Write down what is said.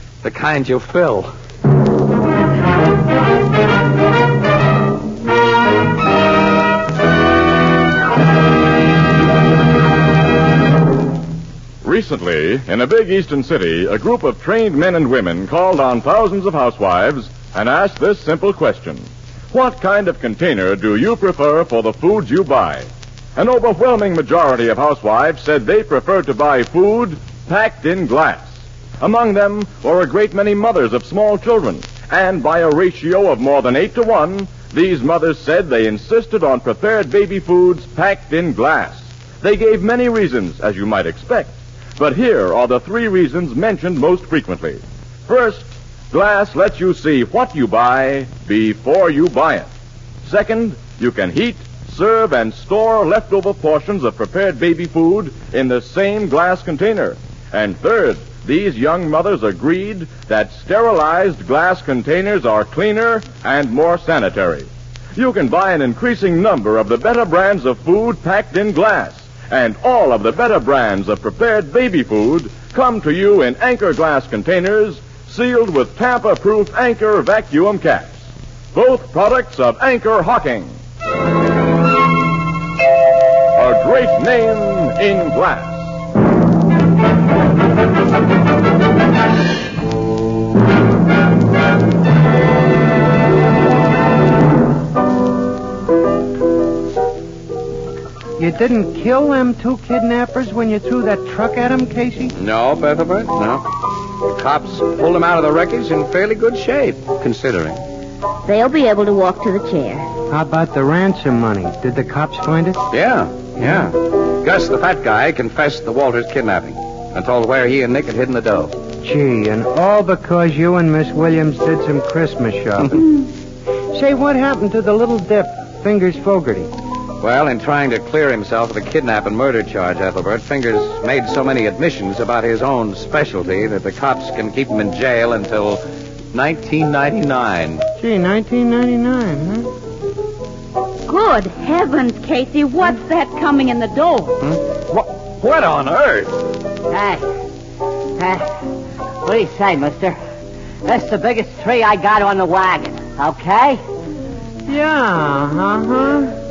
The kind you fill. Recently, in a big eastern city, a group of trained men and women called on thousands of housewives and asked this simple question What kind of container do you prefer for the food you buy? An overwhelming majority of housewives said they preferred to buy food packed in glass. Among them were a great many mothers of small children, and by a ratio of more than eight to one, these mothers said they insisted on prepared baby foods packed in glass. They gave many reasons, as you might expect. But here are the three reasons mentioned most frequently. First, glass lets you see what you buy before you buy it. Second, you can heat, serve, and store leftover portions of prepared baby food in the same glass container. And third, these young mothers agreed that sterilized glass containers are cleaner and more sanitary. You can buy an increasing number of the better brands of food packed in glass, and all of the better brands of prepared baby food come to you in anchor glass containers sealed with Tampa proof anchor vacuum caps. Both products of Anchor Hawking. A great name in glass. You didn't kill them two kidnappers when you threw that truck at them, Casey? No, Bethelbert, no. The cops pulled him out of the wreckage in fairly good shape, considering. They'll be able to walk to the chair. How about the ransom money? Did the cops find it? Yeah, yeah. Gus, the fat guy, confessed the Walters kidnapping and told where he and Nick had hidden the dough. Gee, and all because you and Miss Williams did some Christmas shopping. Say, what happened to the little dip, Fingers Fogarty? Well, in trying to clear himself of the kidnap and murder charge, Ethelbert, Fingers made so many admissions about his own specialty that the cops can keep him in jail until 1999. Gee, 1999, huh? Good heavens, Casey, what's that coming in the door? Hmm? What, what on earth? Ah, ah, what do you say, mister? That's the biggest tree I got on the wagon, okay? Yeah, uh-huh.